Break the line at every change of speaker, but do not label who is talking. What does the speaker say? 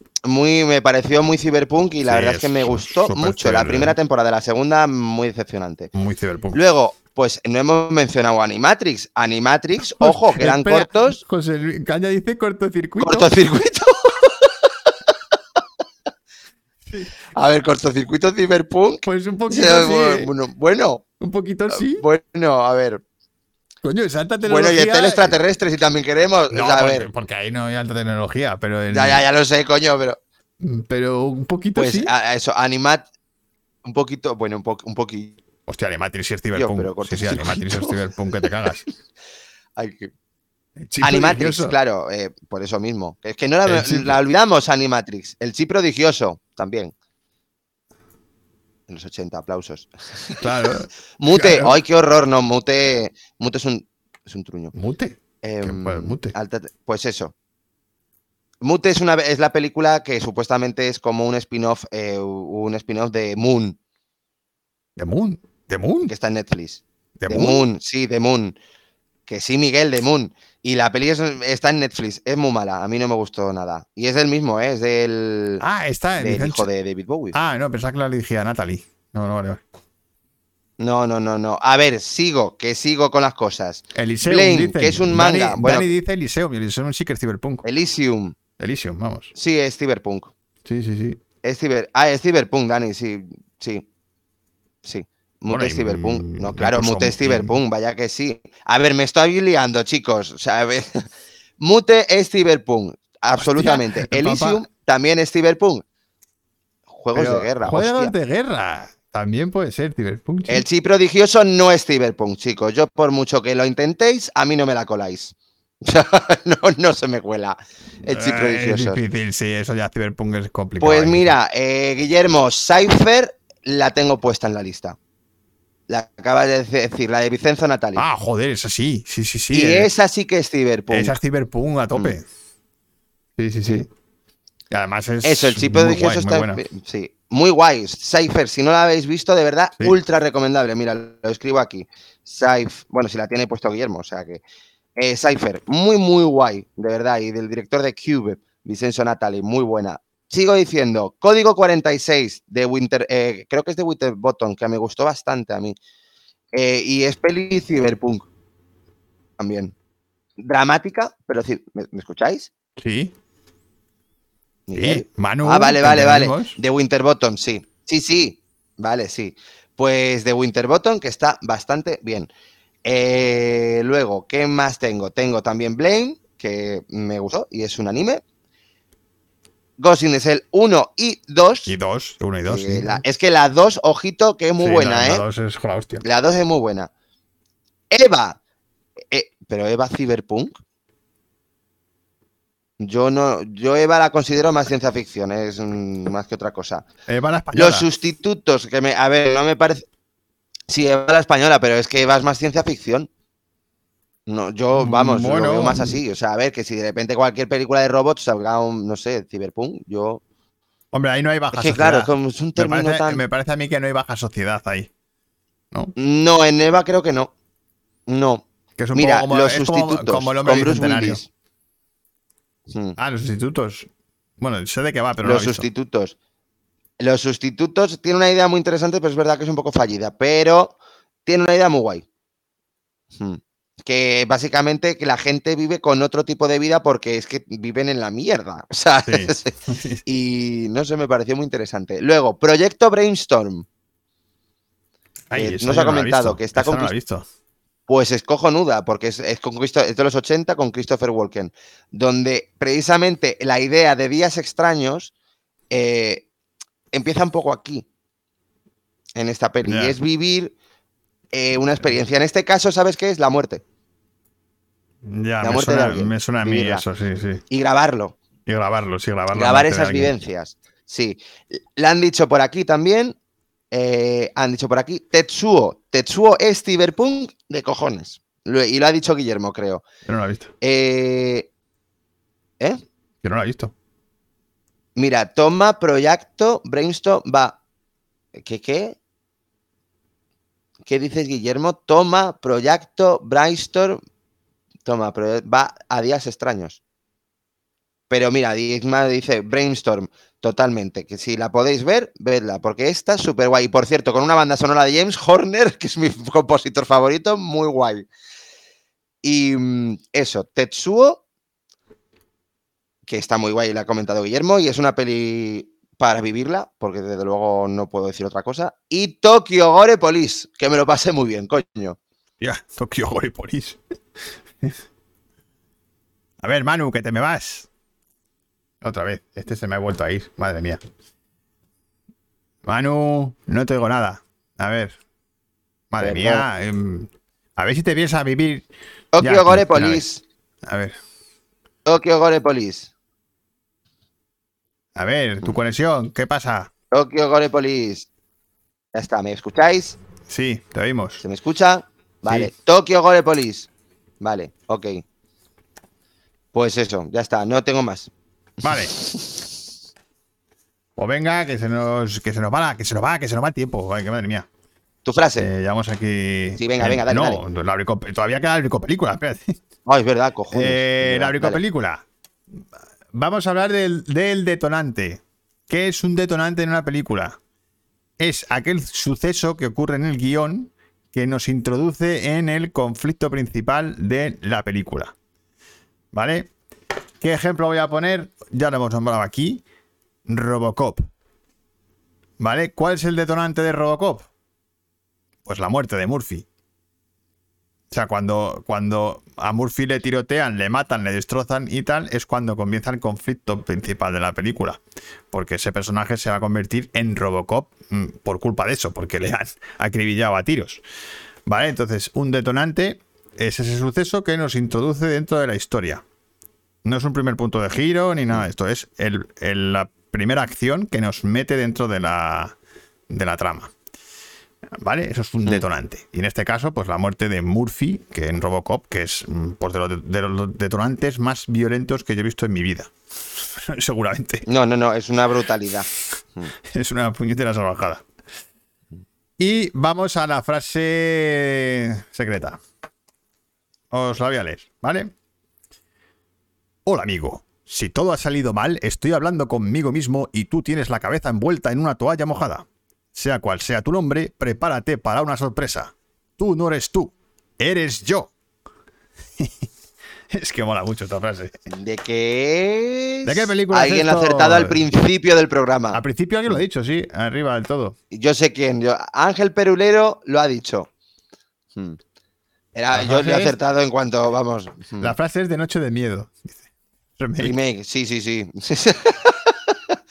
Muy, me pareció muy cyberpunk y la
Sí,
verdad es que
es
me
su-
gustó
súper
mucho la
cyber,
primera
¿eh?
temporada, la segunda muy decepcionante.
Muy Cyberpunk.
Luego, pues no hemos mencionado Animatrix. Animatrix, ojo, que eran
Espera,
cortos,
José Luis Caña dice cortocircuito.
cortocircuito. A ver, cortocircuito cyberpunk.
Pues un poquito
Sí,
sí.
bueno, bueno,
Un poquito sí.
bueno, a ver.
Coño, es alta tecnología.
Ah, Bueno, y el tele extraterrestre, si también queremos.
No,
o sea, a
porque,
ver.
porque ahí no hay alta tecnología, pero, en-
Ya, ya, ya lo sé, coño, pero.
mm, pero un poquito
Pues
sí.
a- a eso, animat. Un poquito, bueno, un, poco un poquito.
Hostia, Animatrix y es Cyberpunk. sí,
pero
sí,
cortocircuito.
Animatrix es Cyberpunk, que te cagas.
hay que-
Sí,
Animatrix,
prodigioso.
claro, eh, por eso mismo. Es que no la,
El chip.
la olvidamos, Animatrix. El sí prodigioso, también. En los 80, aplausos.
Claro.
Mute,
Claro.
ay, qué horror, no, mute. Mute es un, es un truño.
Mute.
Em,
puede- Mute.
alta te- pues eso. Mute es, una, es la película que supuestamente es como un spin-off, eh, un spin-off de Moon,
The Moon. The Moon.
que está en Netflix.
The
de
Moon.
Moon? sí, de Moon. Que sí, Miguel, de Moon. Y la peli es- está en Netflix, es muy mala, a mí no me gustó nada. Y es del mismo, ¿eh? es del,
Ah, está en
del
Vicente-
hijo de David Bowie.
Ah, no, pensaba que la dirigía Natalie. No, no, vale. vale.
No, no, no, no. A ver, sigo, que sigo con las cosas.
Elyseum,
Blame,
dicen.
que es un manga.
Dani,
Bueno.
Dani dice Elyseum y Elyseum sí que es Cyberpunk.
Elysium,
Elysium, vamos.
sí, es Cyberpunk.
Sí, sí, sí.
Es ciber... Ah, es Cyberpunk, Dani, sí, sí. Sí. Mute
Bueno,
es
y,
Cyberpunk.
mm,
No, claro,
incluso
Mute es
un-
Cyberpunk, vaya que sí. A ver, me estoy liando, chicos. O sea, a ver, Mute es Cyberpunk, absolutamente.
papá.
Elysium también es Cyberpunk. Juegos
Pero
de guerra,
Juegos
hostia.
de guerra. También puede ser Cyberpunk. sí.
El chi prodigioso no es Cyberpunk, chicos. Yo, por mucho que lo intentéis, a mí no me la coláis. O sea, no, no se me cuela el chi
Ah,
prodigioso.
Es difícil, sí, eso ya Cyberpunk es complicado.
Pues
ahí.
mira, eh, Guillermo, Cypher la tengo puesta en la lista. La acabas de decir, la de Vicenzo Natali.
Ah, joder, esa sí. Sí, sí, sí.
y
eh.
esa sí que es Cyberpunk.
Esa es Cyberpunk a
Mm.
tope. Sí, sí, sí. Y además es.
Eso, el chip
muy
de
guay,
eso
muy
está.
buena.
Sí, muy guay. Cypher, si no la habéis visto, de verdad,
Sí.
ultra recomendable. Mira, lo escribo aquí. Cypher, bueno, si la tiene puesto Guillermo, o sea que. eh, Cypher, muy, muy guay, de verdad. Y del director de Cube, Vicenzo Natali, muy buena. Sigo diciendo, Código 46 de Winter, eh, creo que es de Winterbottom, que me gustó bastante a mí. Eh, y es peli Cyberpunk también. Dramática, pero ci- ¿me, me escucháis?
Sí,
Miguel.
sí. Manu.
Ah, vale,
te
vale, vale.
entendemos.
De Winterbottom, sí. Sí, sí. Vale, sí. Pues de Winterbottom, que está bastante bien. Eh, luego, ¿qué más tengo? Tengo también Blame, que me gustó y es un anime. Ghost in the Shell 1 y 2.
Y dos, uno y dos.
Eh, la- es que la 2, ojito, que es muy
Sí,
buena,
la-
¿eh?
La dos es joder, hostia.
La 2 es muy buena. Eva. Eh, pero Eva Cyberpunk. Yo no, yo Eva la considero más ciencia ficción, es mm, más que otra cosa.
Eh, va la española.
Los sustitutos, que me, a ver, no me parece. Sí, Eva la española, pero es que Eva es más ciencia ficción. No, yo, vamos,
Mm, Bueno.
lo veo más así. O sea, a ver, que si de repente cualquier película de robots salga un, no sé, Cyberpunk, yo.
Hombre, ahí no hay baja
Es que
sociedad.
claro, como es
Ah,
un
me,
término
parece,
tan.
me parece a mí que no hay baja sociedad ahí.
No, en Eva creo que no. No.
Que es un
Mira,
poco como,
los
es como-
sustitutos
como, el hombre
con Bruce
bicentenario.
Willis. Mm,
Ah, los sustitutos. Bueno, sé de qué va, pero no
los
lo he visto.
sustitutos. Los sustitutos tiene una idea muy interesante, pero es verdad que es un poco fallida. Pero tiene una idea muy guay. Mm, Que básicamente que la gente vive con otro tipo de vida porque es que viven en la mierda. ¿sabes? Y no sé, me pareció muy interesante. Luego, Proyecto Brainstorm.
Ay,
Eh,
esa
nos
yo
ha
no la he
comentado
visto.
que está
Esa no la he
conquist-
visto.
Pues es cojonuda, porque es, es con Cristo- es de los 80 con Christopher Walken, donde precisamente la idea de días extraños eh, empieza un poco aquí, en esta peli,
Ya.
y es vivir eh, una experiencia. En este caso, ¿sabes qué es? La muerte.
Ya, me
La muerte de
suena,
alguien,
me suena a mí
vivirla.
eso, sí, sí.
Y grabarlo,
Y grabarlo, sí, grabarlo.
grabar
no,
esas
pero alguien-
vivencias. Sí, la han dicho por aquí también, eh, han dicho por aquí, Tetsuo. Tetsuo es cyberpunk de cojones. Lo- Y lo ha dicho Guillermo, creo.
Yo no la he visto.
Eh, ¿Eh?
Yo no la he visto.
Mira, toma, proyecto, brainstorm, va. ¿Qué qué? ¿Qué dices, Guillermo? Toma, proyecto, brainstorm, toma, proye- va a días extraños. Pero mira, Digma dice brainstorm, totalmente. Que si la podéis ver, vedla, porque esta es súper guay. Y por cierto, con una banda sonora de James Horner, que es mi compositor favorito, muy guay. Y mm, eso, Tetsuo, que está muy guay, la ha comentado Guillermo, y es una peli para vivirla, porque desde luego no puedo decir otra cosa. Y Tokyo Gore Police, que me lo pasé muy bien, coño.
Ya, Tokio Gore Police. A ver, Manu, que te me vas. Otra vez. Este se me ha vuelto a ir. Madre mía. Manu, no te oigo nada. A ver. Madre
Perdón.
mía. em, a ver si te vienes a vivir.
Tokyo
Ya,
Gore
ya ves.
Police,
A ver.
Tokyo Gore Police,
A ver, tu conexión. ¿Qué pasa?
Tokyo Gore Police. Ya está, ¿me escucháis?
Sí, te oímos.
¿Se me escucha? Vale,
Sí.
Tokyo Gore Police. Vale, ok. Pues eso, ya está, no tengo más.
Vale. O venga, que se nos, que se nos va, la- que se nos va, que se nos va el tiempo. Ay, que madre mía.
Tu frase.
Eh, llevamos aquí.
Sí, venga, venga, dale,
No, la abrico- todavía queda la película, espérate.
Ah, es verdad, cojones.
Eh,
Mira,
la única
dale.
película. Vamos a hablar del, del detonante. ¿Qué es un detonante en una película? Es aquel suceso que ocurre en el guión que nos introduce en el conflicto principal de la película. ¿Vale? ¿Qué ejemplo voy a poner? Ya lo hemos nombrado aquí. Robocop. ¿Vale? ¿Cuál es el detonante de Robocop? Pues la muerte de Murphy. O sea, cuando, cuando a Murphy le tirotean, le matan, le destrozan y tal, es cuando comienza el conflicto principal de la película. Porque ese personaje se va a convertir en Robocop mm, por culpa de eso, porque le han acribillado a tiros. Vale, entonces, un detonante es ese suceso que nos introduce dentro de la historia. No es un primer punto de giro ni nada de esto, es el- el- la primera acción que nos mete dentro de la, de la trama. ¿Vale? Eso es un detonante. Y en este caso, pues la muerte de Murphy, que en Robocop, que es mm, pues, de, los, de los detonantes más violentos que yo he visto en mi vida. Seguramente.
No, no, no, es una brutalidad.
Es una puñetera salvajada. Y vamos a la frase secreta. Os la voy a leer, ¿vale? Hola amigo, si todo ha salido mal, estoy hablando conmigo mismo y tú tienes la cabeza envuelta en una toalla mojada. Sea cual sea tu nombre, prepárate para una sorpresa. Tú no eres tú, eres yo. es que mola mucho esta frase.
¿De qué es?
¿De qué película es
Alguien
esto?
acertado al principio del programa.
Al principio alguien lo ha dicho, sí, arriba del todo.
Yo sé quién. yo- Ángel Perulero lo ha dicho. Hmm. Era,
La
yo
frase
le he
es-
acertado en cuanto, vamos. hmm.
La frase es de Noche de Miedo. Dice. Remake.
Remake, sí, sí, sí.